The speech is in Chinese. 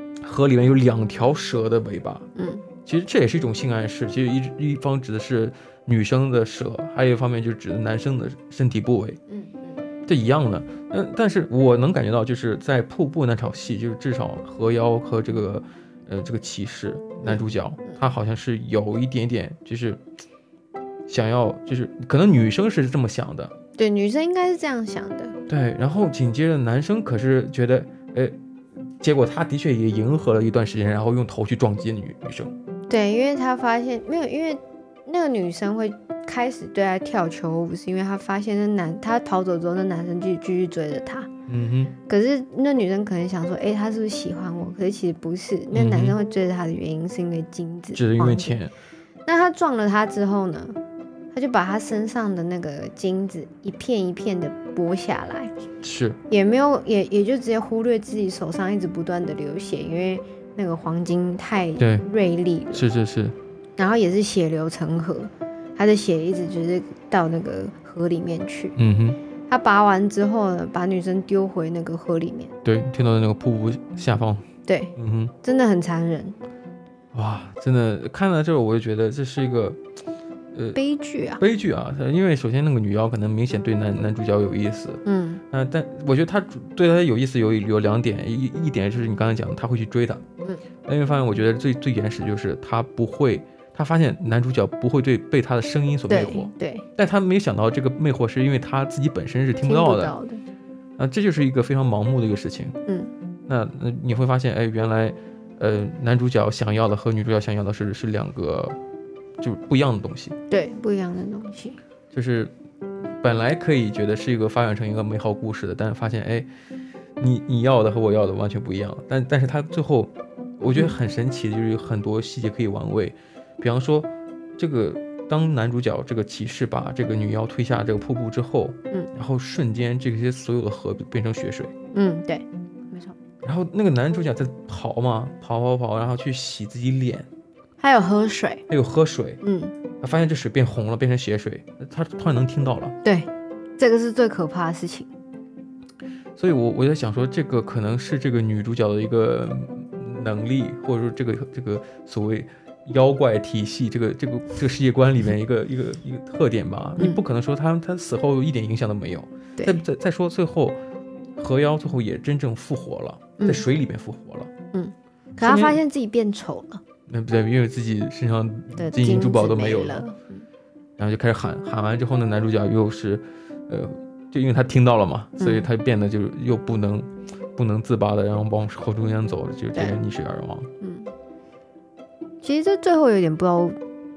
河里面有两条蛇的尾巴，嗯其实这也是一种性暗示，其实一一方指的是女生的蛇，还有一方面就是指的男生的身体部位，嗯嗯，这一样的。嗯，但是我能感觉到，就是在瀑布那场戏，就是至少河妖和这个呃这个骑士男主角，他好像是有一点点就是想要，就是可能女生是这么想的，对，女生应该是这样想的。对。然后紧接着男生可是觉得，哎，结果他的确也迎合了一段时间，然后用头去撞击女女生。对，因为他发现没有，因为那个女生会开始对他跳球舞，是因为她发现那男他逃走之后，那男生继继续追着她。嗯哼，可是那女生可能想说，哎、他是不是喜欢我？可是其实不是，那嗯哼男生会追着她的原因是因为金子，只是因为黄金。钱。那他撞了她之后呢，他就把她身上的那个金子一片一片的剥下来，是，也没有也也就直接忽略自己手上一直不断的流血，因为那个黄金太对，锐利了，是是是，然后也是血流成河，他的血一直就是到那个河里面去。嗯哼，他拔完之后呢，把女生丢回那个河里面，对，听到那个瀑布下方，对，嗯真的很残忍，哼，哇，真的看到这儿，我就觉得这是一个悲剧啊。悲剧啊，因为首先那个女妖可能明显对男男主角有意思，嗯，嗯、但我觉得他主对他有意思有有两点，一一点就是你刚才讲的，他会去追他，嗯，另一方面我觉得最最原始就是他不会，他发现男主角不会对被他的声音所魅对惑，对，但他没有想到这个魅惑是因为他自己本身是听听不到的，到的。啊，这就是一个非常盲目的一个事情。嗯，那那你会发现，哎，原来，呃，男主角想要的和女主角想要的是是两个就是不一样的东西，对，不一样的东西。就是本来可以觉得是一个发展成一个美好故事的，但是发现，哎，你你要的和我要的完全不一样。但但是他最后，我觉得很神奇，就是有很多细节可以玩味，比方说这个。当男主角这个骑士把这个女妖推下这个瀑布之后，嗯，然后瞬间这些所有的河变成血水，嗯，对，没错。然后那个男主角在跑嘛，跑跑跑，然后去洗自己脸，还有喝水。他又喝水，嗯，他发现这水变红了，变成血水，他突然能听到了，对，这个是最可怕的事情。所以我我在想说，这个可能是这个女主角的一个嗯能力，或者说这个这个所谓妖怪体系，这个这个这个世界观里面一个一个一个特点吧。嗯你不可能说他他死后一点影响都没有。对再再再说最后，河妖最后也真正复活了，在嗯水里面复活了。可是他因为发现自己变丑了，那不对，因为自己身上对，金银珠宝子都没没有了了。然后就开始喊，喊完之后呢，男主角又是，呃，就因为他听到了嘛，所以嗯他变得就是又不能、不能自拔的，然后往河中间走，就这对个溺水而亡。嗯，其实这最后有点不知道，